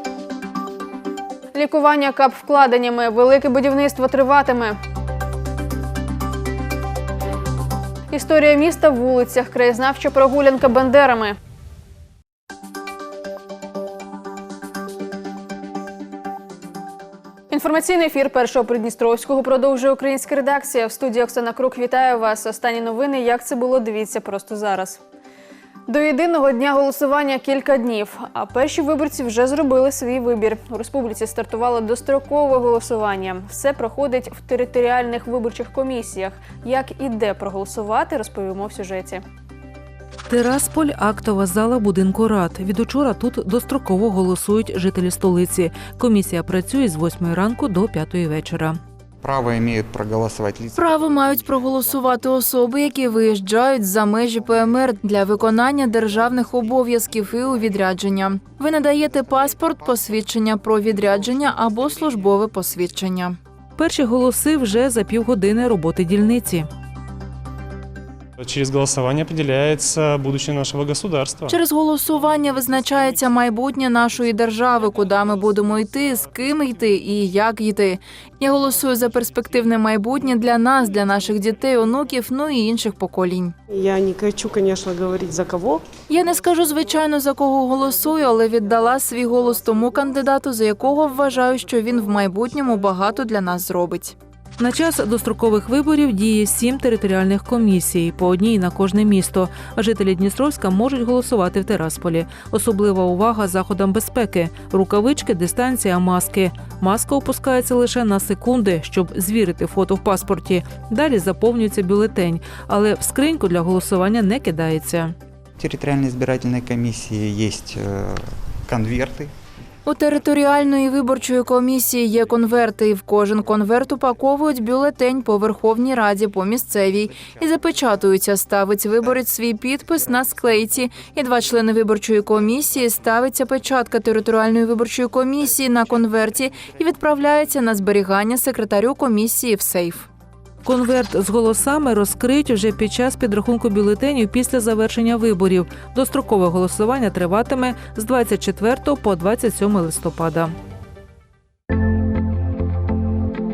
Лікування кап вкладеннями. Велике будівництво триватиме. Історія міста в вулицях. Краєзнавча прогулянка бандерами. Інформаційний ефір першого Придністровського продовжує українська редакція. В студії Оксана Крук вітаю вас. Останні новини. Як це було? Дивіться просто зараз. До єдиного дня голосування кілька днів. А перші виборці вже зробили свій вибір. У республіці стартувало дострокове голосування. Все проходить в територіальних виборчих комісіях. Як і де проголосувати, розповімо в сюжеті. Терасполь актова зала будинку рад. Від учора тут достроково голосують жителі столиці. Комісія працює з 8 ранку до 5 вечора. Право имеют проголосовать лица. Право мають проголосувати особи, які виїжджають за межі ПМР для виконання державних обов'язків і у відрядження. Ви надаєте паспорт, посвідчення про відрядження або службове посвідчення. Перші голоси вже за півгодини роботи дільниці. Через голосование определяется будущее нашего государства. Через голосування визначається майбутнє нашої держави, куди ми будемо йти, з ким йти і як йти. Я голосую за перспективне майбутнє для нас, для наших дітей, онуків, ну і інших поколінь. Я не хочу, конечно, говорить за кого. Я не скажу звичайно за кого голосую, але віддала свій голос тому кандидату, за якого вважаю, що він в майбутньому багато для нас зробить. На час дострокових виборів діє сім територіальних комісій, по одній на кожне місто. А жителі Дністровська можуть голосувати в Терасполі. Особлива увага заходам безпеки: рукавички, дистанція, маски. Маска опускається лише на секунди, щоб звірити фото в паспорті. Далі заповнюється бюлетень, але в скриньку для голосування не кидається. В территориальной избирательной комиссии есть э, конверты. У територіальної виборчої комісії є конверти, і в кожен конверт упаковують бюлетень по Верховній Раді по місцевій і запечатуються. Ставить виборець свій підпис на склейці. І два члени виборчої комісії ставиться печатка територіальної виборчої комісії на конверті і відправляється на зберігання секретарю комісії в сейф. Конверт з голосами розкриють вже під час підрахунку бюлетенів після завершення виборів. Дострокове голосування триватиме з 24 по 27 листопада.